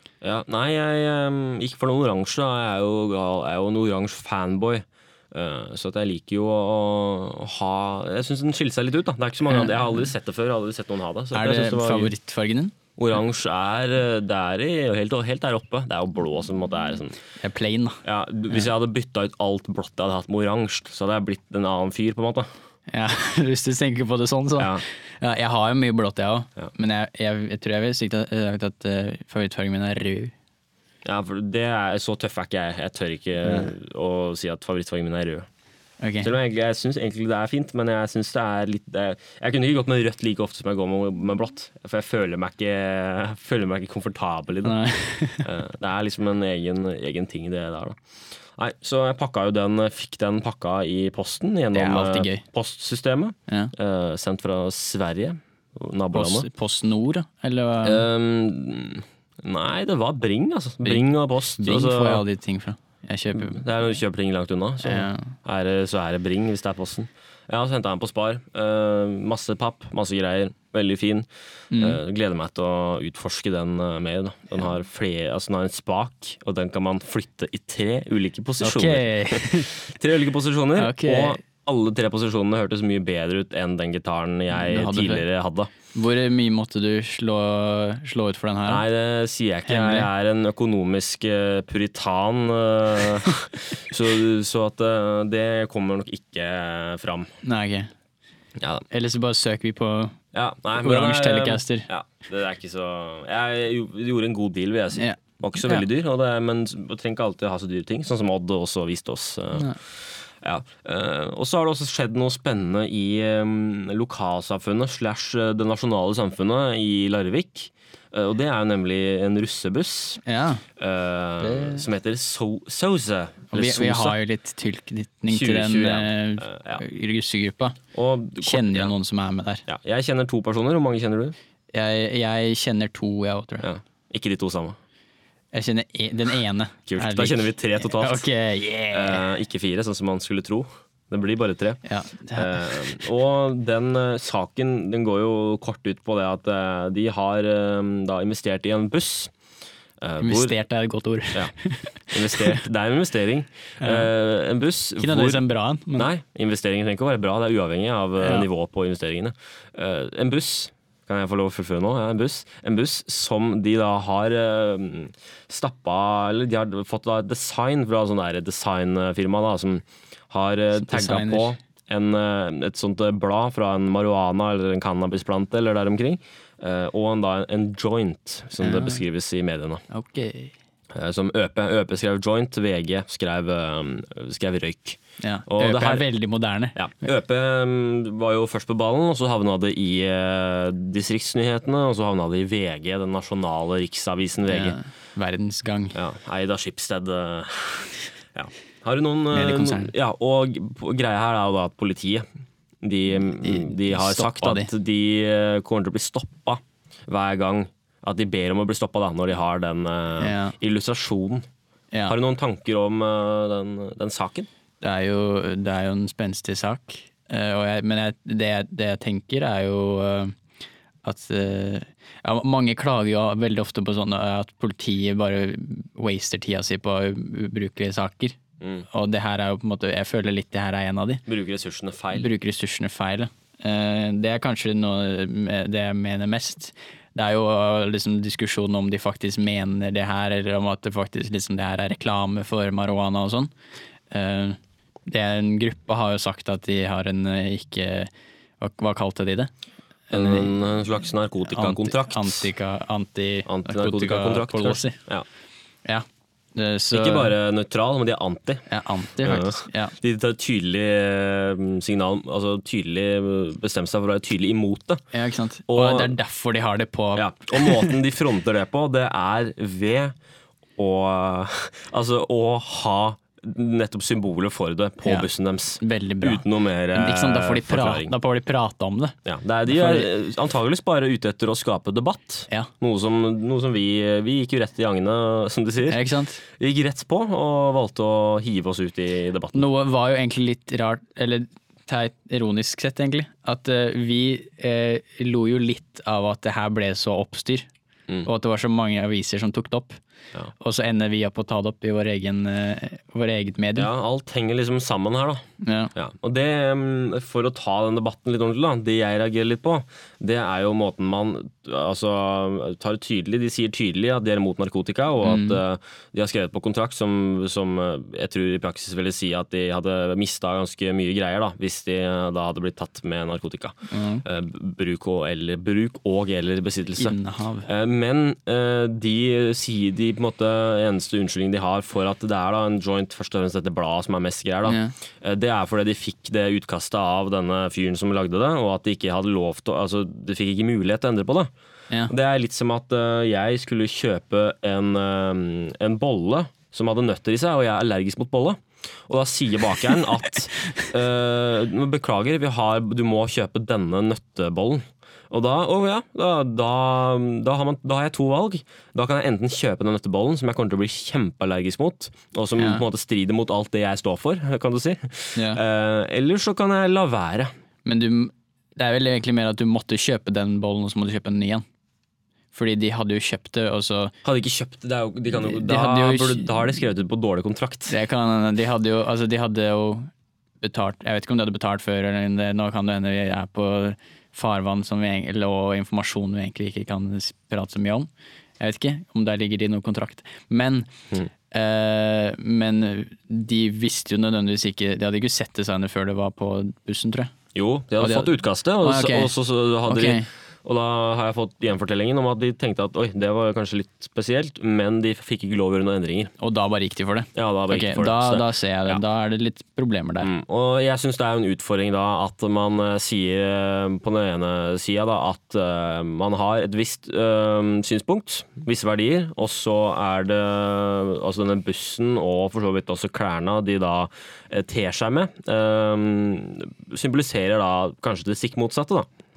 Ja, nei, jeg em, gikk for noe oransje. da. Jeg er jo, gal- jeg er jo en oransje fanboy. Eh, så at jeg liker jo å, å ha Jeg syns den skiller seg litt ut. da Det er ikke så mange andre. Jeg har aldri sett det før. Jeg har aldri sett noen ha det. Så Er jeg det synes var gøy. favorittfargen din? Oransje er eh, det er i- helt, helt der oppe. Det er jo blå som på en måte er sånn Det er plain, da. ja, du- Hvis jeg hadde bytta ut alt blått jeg hadde hatt med oransje, så hadde jeg blitt en annen fyr, på en måte. Ja, hvis du tenker på det sånn, så. Ja. Ja. jeg har jo mye blått, jeg òg. Ja. Men jeg, jeg, jeg tror jeg ville sagt at, at eh, favorittfargen min er rød. Ja, for det er, Så tøff er ikke jeg. Jeg tør ikke å si at favorittfargen min er rød. Ok. Selv om jeg, jeg syns egentlig det er fint, men jeg synes det er litt det, er- Jeg kunne ikke gått med rødt like ofte som jeg går med, med blått. For jeg føler meg ikke, jeg føler meg ikke komfortabel i det. Nei. Eh, Det er liksom en egen, egen ting, det der, da. Nei, så jeg pakka jo den, fikk den pakka i posten Det er gjennom alltid eh, gøy. postsystemet. Ja. eh, sendt fra Sverige, nabolandet. Post, post Nord, da? Eller hva? Eh, nei, det var Bring, altså. Bring. Bring og post. altså. Bing og så- får jeg alle de ting fra. Jeg kjøper Det er når du kjøper ting langt unna, så, Ja. er, det- så er det bring hvis det er posten. Ja, så henta jeg den på Spar. Eh, masse papp, masse greier. Veldig fin. Mm. Eh, gleder meg til å utforske den eh, mer. Da. Den, har flere, altså, den har en spak, og den kan man flytte i tre ulike Ok, posisjoner. Tre ulike posisjoner, Ok. og alle tre posisjonene hørtes mye bedre ut enn den gitaren jeg Du hadde tidligere hadde. Hvor mye måtte du slå, slå ut for den her? da? Nei, det sier jeg ikke. Hemmelig. Jeg er en økonomisk eh, puritan. eh, Så, så at eh, det kommer nok ikke fram. Nei, ok. Ja, Eller så bare søker vi på ja, nei, men Oransje det er, eh, Telecaster. Ja, det er ikke så Jeg jo- gjorde en god deal, vil jeg si. Ja. Det var ikke så veldig dyr, og det, er- men du trenger ikke alltid ha så dyre ting, sånn som Odd også viste oss. eh. Ja. eh, og så har det også skjedd noe spennende i eh, lokalsamfunnet slash eh, det nasjonale samfunnet i Larvik. Eh, og det er jo nemlig en russebuss Ja. eh, Det- som heter so Sosa. Og vi, vi har jo litt tilknytning til den 2021, uh, ja. russegruppa. og, Kjenner jo noen som er med der. Ja, jeg kjenner to personer. Hvor mange kjenner du? Jeg, jeg kjenner to, jeg òg, tror jeg. Ja. Ikke de to samme. Jeg kjenner e den ene. Kult. Er Da lik- kjenner vi tre totalt. Ok, yeah. Eh, ikke fire, sånn som man skulle tro. Det blir bare tre. Ja, det er- Eh, og den eh, saken den går jo kort ut på det at eh, de har eh, da investert i en buss. eh, hvor- investert er et godt ord. Ja. Investert. Det er en investering. Eh, en buss Ikke nødvendigvis en bra en, men Nei, investeringer trenger ikke å være bra. Det er uavhengig av eh, Ja. nivået på investeringene. Eh, en buss kan jeg få lov å fullføre nå? Ja, en, buss. en buss som de da har uh, stappa Eller de har fått da et design fra sånn der designfirma da, som har uh, tagga designer. på en, eh, et sånt eh, blad fra en marihuana eller en cannabisplante eller der omkring. eh, og en, da en joint, som det beskrives i mediene. ok. Eh, som ØP. ØP skrev joint, VG skrev, eh, skrev røyk. Ja. Og ØP det her- er veldig moderne. Ja. ØP mm, var jo først på ballen, og så havna det i eh, distriktsnyhetene, og så havna det i VG, den nasjonale riksavisen VG. Ja. Verdensgang. Ja, Eid av Schibsted. eh, Ja. Har du noen eh, Mediekonsern. noen- Ja, og p- greia her er jo da at politiet de, mm, de har stoppa sagt at de eh, kommer til å bli stoppa hver gang. At de ber om å bli stoppa da, når de har den eh, Ja. illustrasjonen. Ja. Eh, Har du noen tanker om eh, den, den saken? Det er jo, det er jo en spenstig sak. eh, og jeg, men jeg, det, jeg- det jeg tenker er jo eh, at eh, ja, Mange klager jo veldig ofte på sånn eh, at politiet bare waster tida si på u- ubrukelige saker. Og det her er jo på en måte Jeg føler litt det her er en av de. Bruker ressursene feil? Bruker ressursene feil. ja. Eh, det er kanskje noe med- det jeg mener mest. Det er jo eh, liksom diskusjonen om de faktisk mener det her, eller om at det faktisk liksom det her er reklame for marihuana og sånn. Eh, det er en gruppe har jo sagt at de har en eh, ikke Hva, hva kalte de det? En, en slags narkotikakontrakt. Anti, anti, Antinarkotikakontrakt. policy. kanskje. Ja. Ja. Det- så- Ikke bare nøytral, men de er anti. ja, Anti, faktisk. Ja. De tar tydelig eh, signal, altså tydelig bestemt seg for å være tydelig imot det. ja, ikke sant. Og, Og- det er derfor de har det på Ja. Og måten de fronter det på, det er ved å Altså å ha nettopp symbolet for det på Ja. bussen deres. veldig bra. Uten noe mer eh, Men Ikke sant? Da får de prate, forklaring. da får de prate om det. Ja, det er, de Da er får eh, antageligvis bare ute etter å skape debatt. Ja. Noe som, noe som vi Vi gikk jo rett i jangene, som de Ja, sier. ikke sant? Vi gikk rett på og valgte å hive oss ut i debatten. Noe var jo egentlig litt rart, eller teit, ironisk sett, egentlig. At eh, vi eh, lo jo litt av at det her ble så oppstyr. Og at det var så mange aviser som tok det opp. Ja. Og så ender vi opp å ta det opp i vår egen, eh, vår eget Ja, medium. alt henger liksom sammen her, da. Ja. Ja, og det, mm, For å ta den debatten litt ordentlig, da, det jeg reagerer litt på, det er jo måten man altså, tar tydelig De sier tydelig at de er imot narkotika, og at eh, de har skrevet på kontrakt som, som eh, jeg tror i praksis ville si at de hadde mista ganske mye greier da, hvis de eh, da hadde blitt tatt med narkotika. Eh, bruk, og, eller, bruk og eller besittelse. Innehav. Eh, Men eh, de sier de på en måte eneste unnskyldningen de har for at det er da en joint, først og fremst dette bladet som er mest greier, da. Ja. Eh, Det er fordi de fikk det utkastet av denne fyren som lagde det, og at de ikke hadde lov til å- Altså, de fikk ikke mulighet til å endre på det. Ja. Det er litt som at eh, jeg skulle kjøpe en, eh, en bolle som hadde nøtter i seg, og jeg er allergisk mot bolle. Og da sier bakeren at eh, «Men beklager, vi har, du må kjøpe denne nøttebollen. Og da, å ja, da, da, da, har man, da har jeg to valg. Da kan jeg enten kjøpe den nøttebollen, som jeg kommer til å bli kjempeallergisk mot, og som Ja. på en måte strider mot alt det jeg står for, kan du si. Ja. Eh, eller så kan jeg la være. Men du, det er vel egentlig mer at du måtte kjøpe den bollen, og så må du kjøpe en ny en. Fordi de hadde jo kjøpt det, og så Hadde ikke kjøpt det, er jo- de kan jo, De da, hadde jo- burde, da har de skrevet ut på dårlig kontrakt. Det kan, de hadde jo Altså de hadde jo betalt Jeg vet ikke om de hadde betalt før eller om det, Nå kan det hende vi er på farvann som vi, egen- eller, og informasjon vi egentlig ikke kan s- prate så mye om Jeg vet ikke om der ligger det i noen kontrakt Men Mm. eh, Men de visste jo nødvendigvis ikke De hadde ikke sett designet før det var på bussen, tror jeg Jo, de Og hadde de fått utkastet, og, Ah, ok. så, og så, så hadde Ok. de Og da har jeg fått gjenfortellingen om at de tenkte at oi, det var kanskje litt spesielt, men de fikk ikke lov å gjøre noen endringer. Og da bare gikk de for det? Ja, da var Ok, det ikke for da, det. Så- da ser jeg det. ja. Da er det litt problemer der. Mm, og jeg syns det er jo en utfordring da at man eh, sier eh, på den ene sida da at eh, man har et visst eh, synspunkt, visse verdier, og så er det altså denne bussen og for så vidt også klærne de da eh, ter seg med, eh, symboliserer da kanskje det stikk motsatte, da.